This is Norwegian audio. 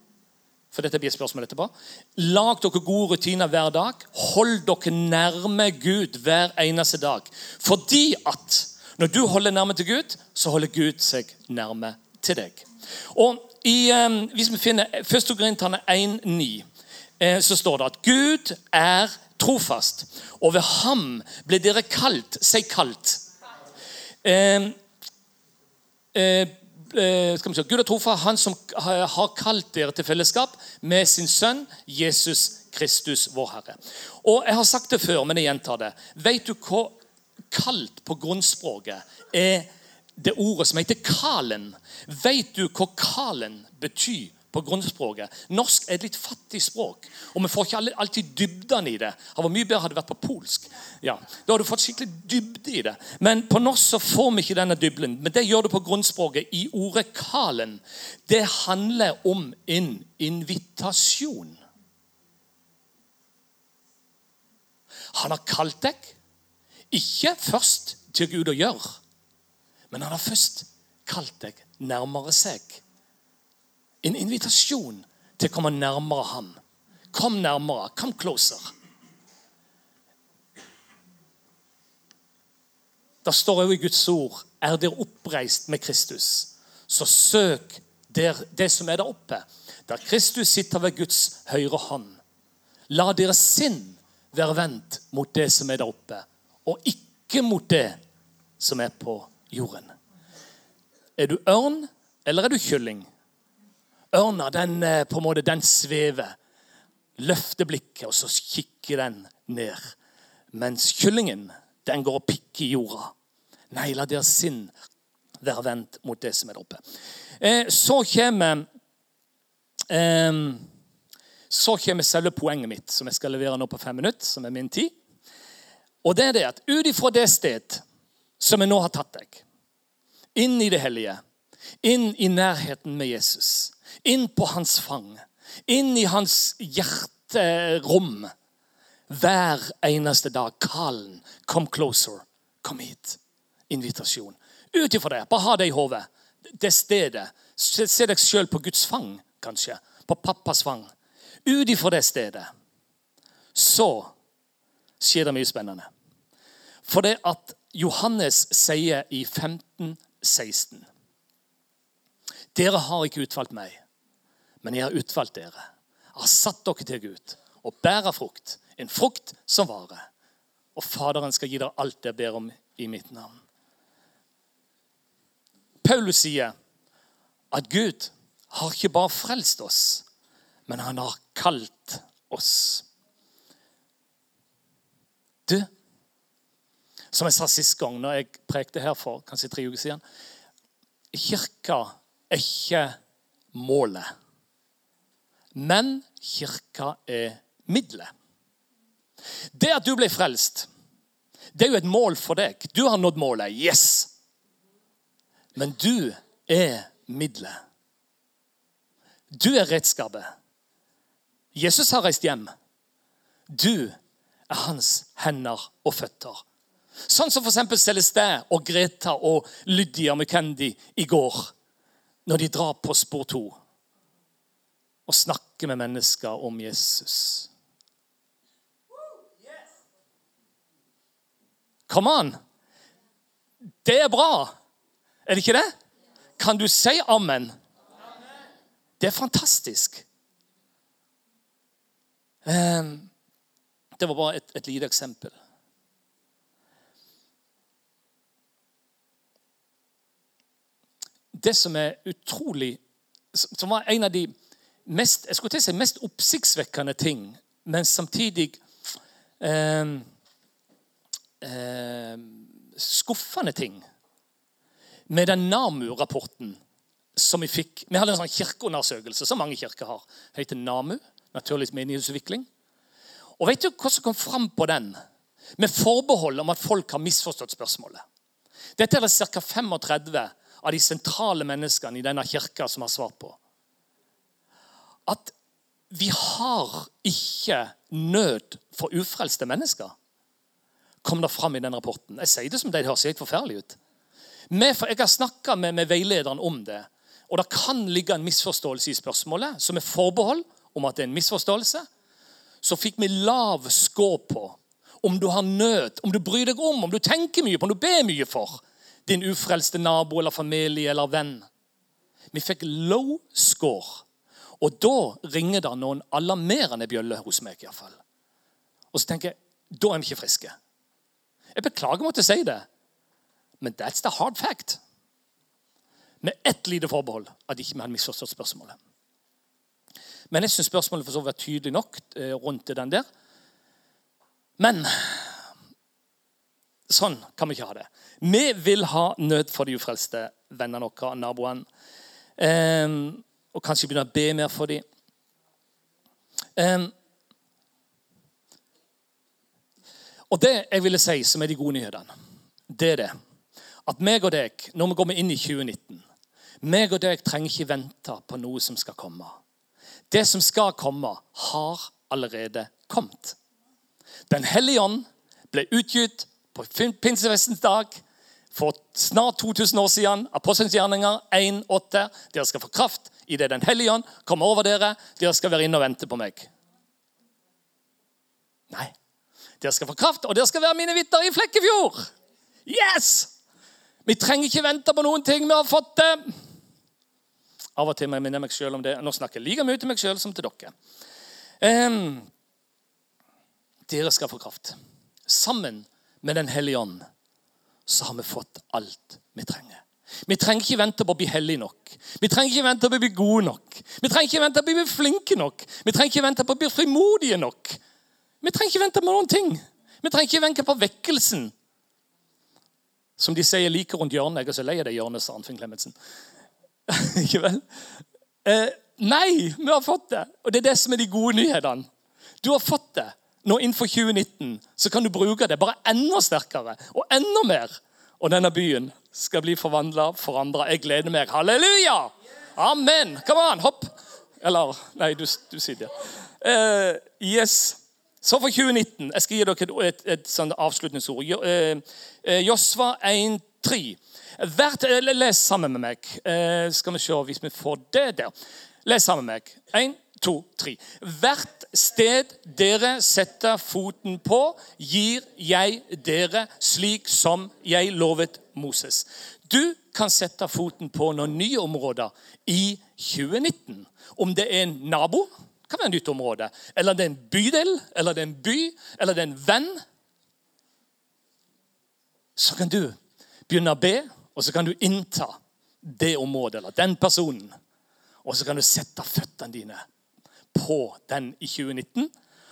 For dette blir et spørsmål etterpå. Lag dere gode rutiner hver dag. Hold dere nærme Gud hver eneste dag. Fordi at når du holder nærme til Gud, så holder Gud seg nærme til deg. Og i, eh, Hvis vi finner 1. Korinterne 1,9, eh, så står det at Gud er trofast. Og ved ham ble dere kalt. Si kalt. Eh, eh, eh, skal vi se, Gud er trofast, han som ha- har kalt dere til fellesskap med sin sønn Jesus Kristus, vår Herre. Og Jeg har sagt det før, men jeg gjentar det. Vet du hva kalt på grunnspråket er det ordet som heter kalen? Vet du hva kalen betyr? på grunnspråket. Norsk er et litt fattig språk, og vi får ikke alle- alltid dybden i det. Det hadde vært mye bedre hadde det vært på polsk. Ja, Da hadde du fått skikkelig dybde i det. Men på norsk så får vi ikke denne dybden. Men det gjør du på grunnspråket i ordet kalen. Det handler om en invitasjon. Han har kalt deg, ikke først til Gud å gjøre, men han har først kalt deg nærmere seg. En invitasjon til å komme nærmere ham. Kom nærmere. Come closer. Det står òg i Guds ord er dere oppreist med Kristus, så søk der, det som er der oppe, der Kristus sitter ved Guds høyre hånd. La deres sinn være vendt mot det som er der oppe, og ikke mot det som er på jorden. Er du ørn, eller er du kylling? Ørna den, eh, på en måte, den svever. Løfter blikket, og så kikker den ned. Mens kyllingen den går og pikker i jorda. Nei, la deres sinn være vendt mot det som er der oppe. Eh, så kommer eh, Så kommer selve poenget mitt, som jeg skal levere nå på fem minutter, som er min tid. Og det er det at ut ifra det sted som jeg nå har tatt deg, inn i det hellige, inn i nærheten med Jesus, inn på hans fang, inn i hans hjerterom. Hver eneste dag. Kallen. Come closer. Kom hit. Invitasjon. Ut ifra det. Bare ha det i hodet. Det stedet. Se, se deg sjøl på Guds fang, kanskje. På pappas fang. Ut ifra det stedet. Så skjer det mye spennende. For det at Johannes sier i 15, 16 Dere har ikke utvalgt meg, Men jeg har utvalgt dere. Jeg har satt dere til Gud og bærer frukt, en frukt som varer. Og Faderen skal gi dere alt dere ber om i mitt navn. Paulus sier at Gud har ikke bare frelst oss, men han har kalt oss. Du, som jeg sa sist gang når jeg prekte her for kanskje tre uker siden Kirka er ikke målet, men kirka er middelet. Det at du ble frelst, det er jo et mål for deg. Du har nådd målet. Yes! Men du er middelet. Du er redskapet. Jesus har reist hjem. Du er hans hender og føtter. Sånn som f.eks. Celestin og Greta og Lydia McKendy i går, når de drar på spor to og snakker med mennesker om Jesus. Come on! Det er bra, er det ikke det? Kan du si amen? Det er fantastisk. Ehm, Det var bare et, et lite eksempel. Det som er utrolig Som som var en av de mest, jeg skulle til å si, mest oppsiktsvekkende ting, men samtidig ehm, ehm, skuffende ting med den NAMU-rapporten som vi fikk. Vi hadde en sånn kirkeundersøkelse som mange kirker har. Det heter NAMU, Naturlig menighetsutvikling. Og vet du hva som kom fram på den? Med forbehold om at folk har misforstått spørsmålet. Dette er det ca. 35 av de sentrale menneskene i denne kirka som har svart på. At vi har ikke nød for ufrelste mennesker, kom det fram i den rapporten. Jeg sier det som det høres helt forferdelig ut. Med, for jeg har snakka med, med veilederen om det. Og det kan ligge en misforståelse i spørsmålet, som er forbehold om at det er en misforståelse. Så fikk vi lav score på om du har nød, om du bryr deg om, om du tenker mye på, om du ber mye for din ufrelste nabo eller familie eller venn. Vi fikk low score. Og da ringer det noen alarmerende bjøller hos meg. I hvert fall. Og så tenker jeg da er vi ikke friske. Jeg beklager å måtte si det. Men that's the hard fact. Med ett lite forbehold at ikke vi hadde misforstått spørsmålet. Men jeg syns spørsmålet for så vidt var tydelig nok eh, rundt til den der. Men sånn kan vi ikke ha det. Vi vil ha nød for de ufrelste vennene våre, naboene. Ehm, og kanskje begynne å be mer for dem. Ehm, og det jeg ville si, som er de gode nyhetene, det er det at meg og deg, når vi går inn i 2019 meg og deg trenger ikke vente på noe som skal komme. Det som skal komme, har allerede kommet. Den hellige ånd ble utgitt på pinsefestens dag for snart 2000 år siden. Apostelens gjerninger 1.8. Dere skal få kraft idet Den hellige ånd kommer over dere. Dere skal være inne og vente på meg. Nei. Dere skal få kraft, og dere skal være mine vitner i Flekkefjord. Yes! Vi trenger ikke vente på noen ting. Vi har fått det. Av og til må jeg minne meg selv om det. Nå snakker jeg like mye til meg sjøl som til dere. Em, dere skal få kraft. Sammen med Den hellige ånd så har vi fått alt vi trenger. Vi trenger ikke vente på å bli hellige nok. Vi trenger ikke vente på å bli gode nok. Vi trenger ikke vente på å bli flinke nok. Vi trenger ikke vente på å bli frimodige nok. Vi trenger ikke vente på noen ting. Vi trenger ikke vente på vekkelsen som de sier like rundt hjørnet. Jeg er så lei av det hjørnet, sa Arnfinn Clemetsen. ikke vel? Eh, nei, vi har fått det. Og det er det som er de gode nyhetene. Du har fått det. Nå innenfor 2019 så kan du bruke det bare enda sterkere og enda mer. Og denne byen skal bli forvandla, forandra. Jeg gleder meg. Halleluja! Amen! Kom an, hopp! Eller Nei, du, du sitter. Eh, yes. Så for 2019 Jeg skal gi dere et, et, et sånn avslutningsord. Jo- eh, eh, Josva 1,3. Hvert- eh, Les sammen med meg. Eh, Skal vi se hvis vi får det der. Les sammen med meg. Én, to, tre. Hvert sted dere setter foten på, gir jeg dere slik som jeg lovet Moses. Du kan sette foten på noen nye områder i 2019. Om det er en nabo, kan være et nytt område. Eller det er en bydel, eller det er en by, eller det er en venn. Så kan du begynne å be, og så kan du innta det området eller den personen. Og så kan du sette føttene dine på den i 2019.